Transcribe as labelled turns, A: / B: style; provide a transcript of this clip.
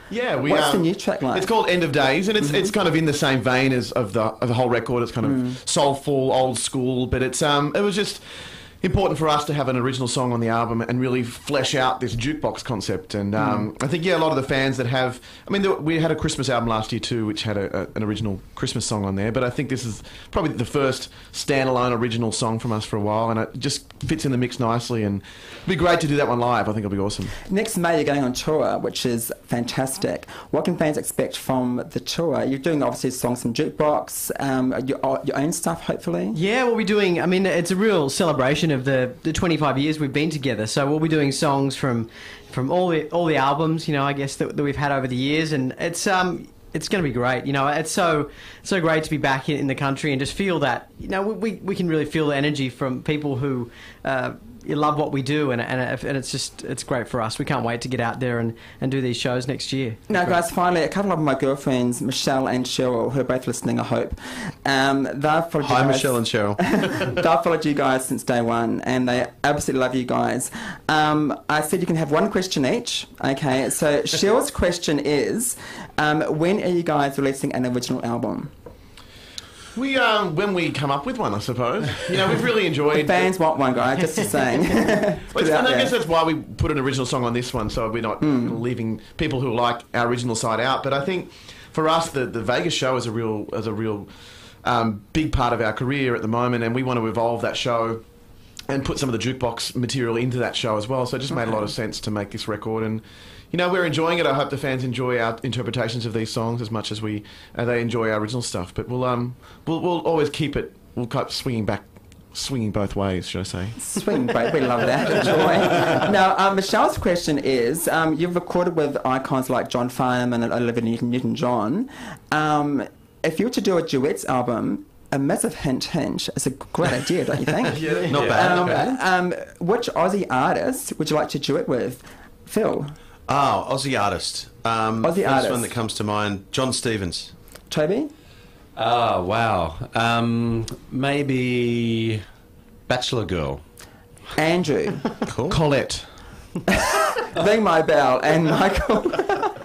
A: Yeah, we.
B: What's the
A: um,
B: new track like?
A: It's called End of Days, and it's it's kind of in the same vein as of the of the whole record. It's kind of soulful, old school, but it's um it was just important for us to have an original song on the album and really flesh out this jukebox concept. And um, I think, yeah, a lot of the fans that have, I mean, there, we had a Christmas album last year too, which had a, a, an original Christmas song on there. But I think this is probably the first standalone original song from us for a while, and it just fits in the mix nicely. And it'd be great to do that one live. I think it'll be awesome.
B: Next May, you're going on tour, which is fantastic. What can fans expect from the tour? You're doing obviously songs from Jukebox, um, your, your own stuff, hopefully.
C: Yeah, we'll be doing. I mean, it's a real celebration of the, the 25 years we've been together. So we'll be doing songs from from all the all the albums, you know, I guess that, that we've had over the years, and it's um it's going to be great. You know, it's so so great to be back in, in the country and just feel that. You know, we we can really feel the energy from people who. Uh, love what we do, and, and and it's just it's great for us. We can't wait to get out there and, and do these shows next year.
B: Now, guys, finally, a couple of my girlfriends, Michelle and Cheryl, who are both listening, I hope, um, they've followed
D: Hi,
B: you guys,
D: Michelle and Cheryl.
B: they've followed you guys since day one, and they absolutely love you guys. Um, I said you can have one question each. Okay, so Cheryl's question is, um, when are you guys releasing an original album?
A: We um, when we come up with one, I suppose. You know, we've really enjoyed.
B: Fans want one, guy. Just saying. Put
A: Well, and I guess that's why we put an original song on this one, so we're not leaving people who like our original side out. But I think for us, the, the Vegas show is a real is a real um, big part of our career at the moment, and we want to evolve that show and put some of the jukebox material into that show as well. So it just made a lot of sense to make this record, and you know we're enjoying it. I hope the fans enjoy our interpretations of these songs as much as we uh, they enjoy our original stuff. But we'll um we'll, we'll always keep it. We'll keep swinging back. Swinging both ways, should I say?
B: Swing break, we love that. Enjoy. now, um, Michelle's question is: um, You've recorded with icons like John Farnham and Olivia Newton- Newton-John. Um, if you were to do a duets album, a massive hint, hint, It's a great idea, don't you think?
D: yeah, Not bad.
B: Um, um, which Aussie artist would you like to duet with? Phil,
D: Oh, Aussie artist. Um,
B: Aussie
D: first
B: artist.
D: one that comes to mind, Jon Stevens.
B: Toby,
E: Oh, wow. Um, maybe Bachelor Girl.
B: Andrew,
D: Cool.
A: Collette.
B: ring my bell, and Michael.